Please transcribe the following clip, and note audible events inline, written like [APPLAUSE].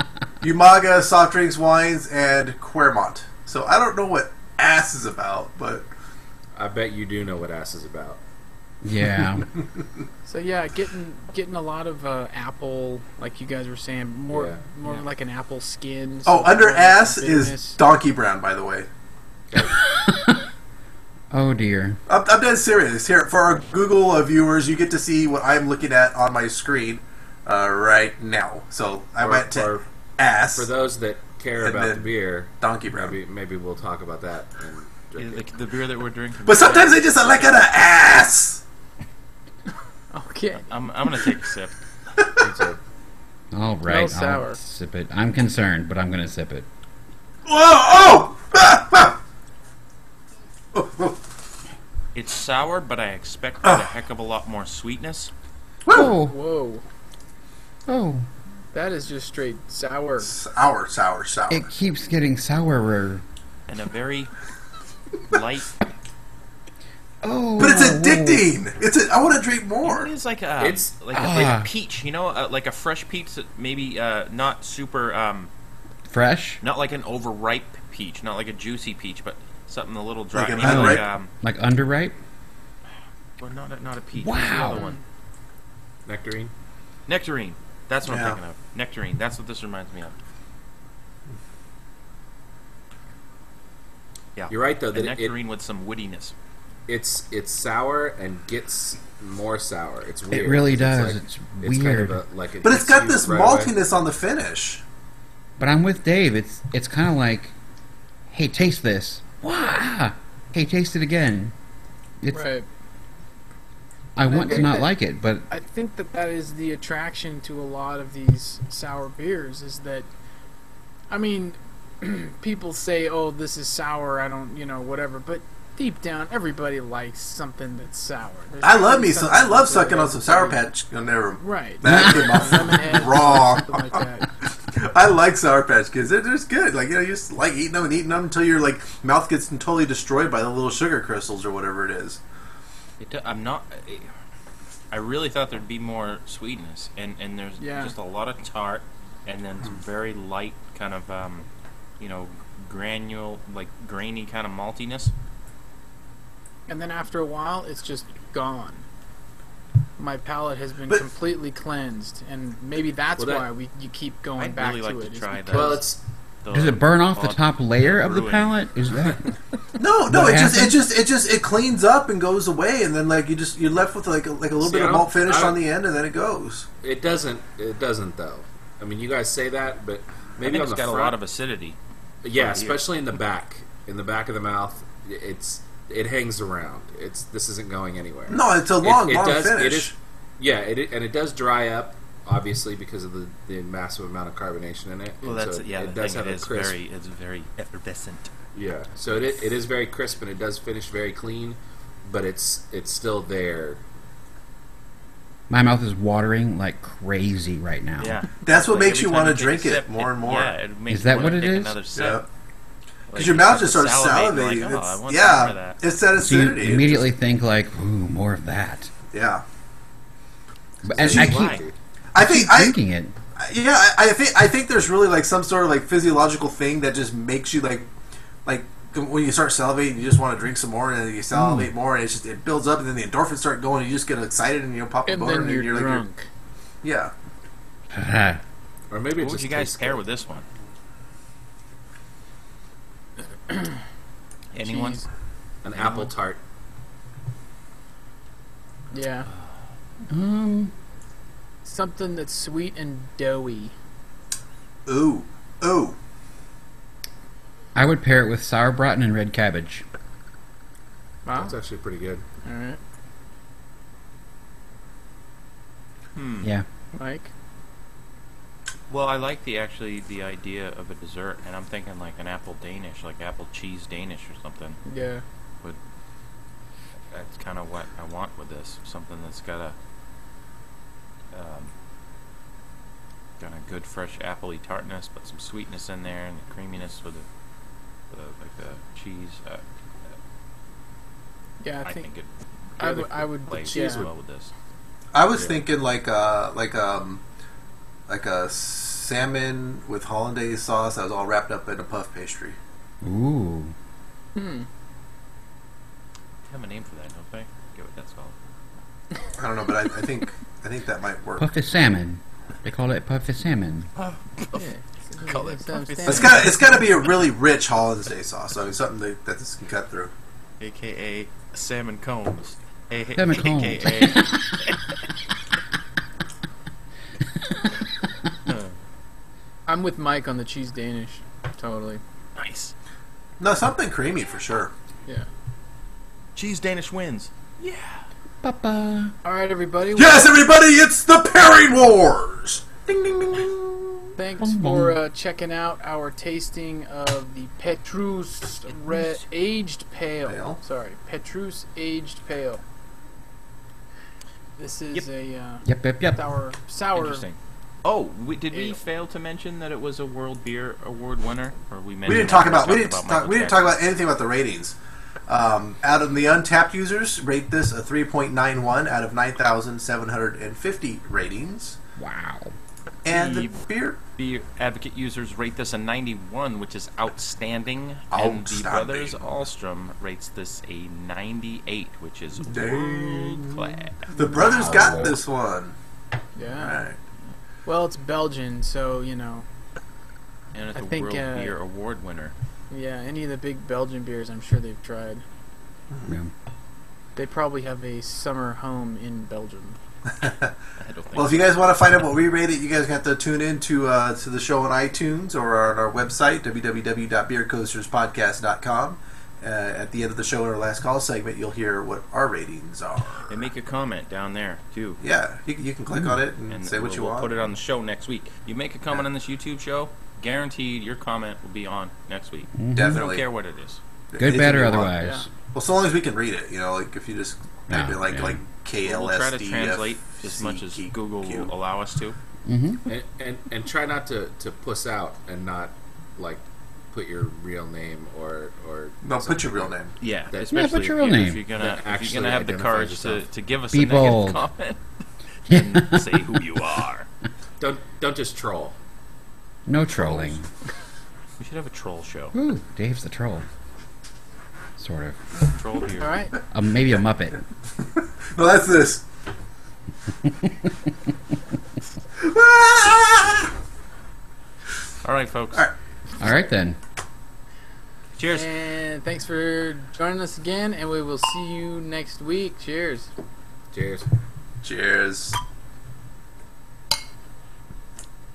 Umaga soft drinks, wines, and Kwaremont. So I don't know what ass is about, but I bet you do know what ass is about. Yeah. [LAUGHS] So yeah, getting getting a lot of uh, apple, like you guys were saying, more Yeah. more Yeah. like an apple skin. oh, under ass is donkey brown, by the way. [LAUGHS] oh dear. I'm, I'm dead serious. Here, for our Google uh, viewers, you get to see what I'm looking at on my screen uh, right now. So I Or- went to or ass, For those that care about the beer, donkey brown. maybe maybe we'll talk about that. And Yeah, the, the beer that we're drinking. But sometimes they just are like an ass. Okay. I'm, I'm gonna take a sip. Me [LAUGHS] too. All right. sour. I'll sip it. I'm concerned, but I'm gonna sip it. Whoa! Oh! Ah, ah. Oh, oh. It's sour, but I expected Ah. a heck of a lot more sweetness. Woo! Oh. Whoa, Oh. that is just straight sour. Sour, sour, sour. It keeps getting sourer. and a very [LAUGHS] light. Oh. but it's addicting. It's a, I want to drink more. is like a It's- like a, ah. like a peach, you know, uh, like a fresh peach that maybe uh, not super, um, Fresh? not like an overripe peach, not like a juicy peach, but something a little dry. Like an maybe like, um, Like underripe? well, not a, not a peach. Wow. other one? Nectarine. Nectarine. That's what Yeah. I'm thinking of. Nectarine. That's what this reminds me of. Yeah. You're right though A that it, nectarine with some woodiness. It's it's sour and gets more sour. It's weird. It really It's does. like- It's It's kind weird. of a, like it But it's hits got this right away. maltiness on the finish. But I'm with Dave. It's it's kind of like, hey, taste this. Wow. Hey, taste it again. It's. Right. I want to not that- like it, but I think that that is the attraction to a lot of these sour beers is that, I mean, [CLEARS THROAT] people say, "Oh, this is sour." I don't, you know, whatever. But deep down, everybody likes something that's sour. There's I love me some. I love sucking on some Sour everybody. Patch. Oh, never. Right. That came off Lemonhead, [LAUGHS] wrong. like that. [LAUGHS] I like Sour Patch Kids. They're just good. Like you know, you just like eating them and eating them until your like mouth gets totally destroyed by the little sugar crystals or whatever it is. It, I'm not. I really thought there'd be more sweetness, and and there's Yeah. just a lot of tart, and then some very light kind of, um, you know, granule like grainy kind of maltiness. And then after a while, it's just gone. My palate has been But- completely cleansed, and maybe that's Well, that- why we you keep going I'd back really to like it. to try because- that. Well, it's The does it burn off the top layer of the palate? Is that? [LAUGHS] No, no, What it just it just it just it cleans up and goes away, and then like you just you're left with like a, like a little See, bit of don't- malt finish on the end, and then it goes. it doesn't it doesn't though. I mean, you guys say that, but I maybe think on it's got front, a lot of acidity. yeah, right especially in the back, in the back of the mouth. It's it hangs around. It's this isn't going anywhere. No, it's a long, it, long does, finish. It is, yeah, it, and it does dry up, obviously because of the, the massive amount of carbonation in it. Well, and that's so yeah. It does have it a crisp. very it's very effervescent. Yeah, so it, it is very crisp and it does finish very clean, but it's it's still there. My mouth is watering like crazy right now. Yeah, That's what Like, makes you wanna drink it sip, more and more. Yeah, it makes Is that you what wanna it take is? Another sip. Yeah. Like, Because your mouth just starts salivate, salivating. you're like, oh, It's- I want yeah, that. it's that So you immediately just- think like, ooh, more of that. yeah. But, and She's I keep, Why? I think I drinking it. yeah I, I think I think there's really like some sort of like physiological thing that just makes you like like when you start salivating you just want to drink some more and then you salivate mm. more and it just it builds up and then the endorphins start going and you just get excited and you know pop a and boner then you're, and like you're- drunk. yeah [LAUGHS] Or maybe it What would you guys tastes pair good. with this one? [CLEARS THROAT] Anyone? Cheese. an apple tart. Yeah, Um, something that's sweet and doughy. ooh ooh I would pair it with sauerbraten and red cabbage. Wow. That's actually pretty good. All right, Hmm. Yeah. Mike. Well, I like the actually the idea of a dessert, and I'm thinking like an apple Danish, like apple cheese Danish or something. Yeah. That's kind of what I want with this. Something that's got a um, got a good fresh appley tartness, but some sweetness in there and the creaminess with the, the like the cheese. Uh, Yeah, I, I, think, think, it I really would- I would- plays yeah. well with this. I was Yeah. thinking like uh like um like a salmon with hollandaise sauce that was all wrapped up in a puff pastry. Ooh. hmm. They have a name for that, don't they? Get what that's called. I don't know, but I, I think I think that might work. Puffy salmon. They call it puffy salmon. Yeah. Call it That's what I'm puffy saying. It's got it's got to be a really rich hollandaise sauce. I mean, something that, that this can cut through. AKA salmon combs. A- Salmon combs. AKA [LAUGHS] [LAUGHS] I'm with Mike on the cheese Danish. Totally. nice. No, something creamy for sure. Yeah. Cheese Danish wins. Yeah. Papa. All right, everybody. Yes, everybody, it's the pairing wars. Ding ding ding ding. Thanks for uh, checking out our tasting of the Petrus Re- Aged Pale. Pale? Sorry, Petrus Aged Pale. This is Yep. a uh, Yep, yep, yep. sour, sour. Interesting. Oh, we, did we fail to mention that it was a World Beer Award winner? Or we, We didn't talk about we didn't talk, we didn't talk about anything about the ratings. Um, out of the Untappd users, rate this a 3.91 out of 9,750 ratings. Wow. And the The- beer, Beer Advocate users rate this a 91, which is outstanding. outstanding. And the Brothers Alstrom rates this a 98, which is Dang. world class. the brothers got this one. Yeah. All right. Well, it's Belgian, so you know. And it's I a think, World uh, Beer Award winner. Yeah, any of the big Belgian beers, I'm sure they've tried. Yeah. They probably have a summer home in Belgium. [LAUGHS] I don't think Well, if you guys want to find out what we rate it, you guys have to tune in to, uh, to the show on iTunes or on our website, www.beercoasterspodcast.com. Uh, at the end of the show, in our last call segment, you'll hear what our ratings are. and make a comment down there too. Yeah, you, you can click on it and, and say what we'll, you we'll want. put it on the show next week. You make a comment on this YouTube show, guaranteed your comment will be on next week. Mm-hmm. I don't care what it is. Good, Anything bad, or you want. otherwise. Well, so long as we can read it, you know, like if you just type Yeah, like yeah. like KLSD. We'll try to translate as much as Google will allow us to. Mm-hmm. and, and and try not to to puss out and not like put your real name or or No, put your real name. Yeah, That- especially put your if, real you, name. if you're gonna if you're gonna have the identifies courage to, yourself. to give us Be a negative bold. comment [LAUGHS] and say who you are. don't don't just troll. No trolling. [LAUGHS] We should have a troll show. Ooh, Dave's the troll. Sort of. Troll beer. All right. Uh, maybe a Muppet. [LAUGHS] No, that's this. All right, folks. All right. All right then. Cheers. And thanks for joining us again, and we will see you next week. Cheers. Cheers. Cheers.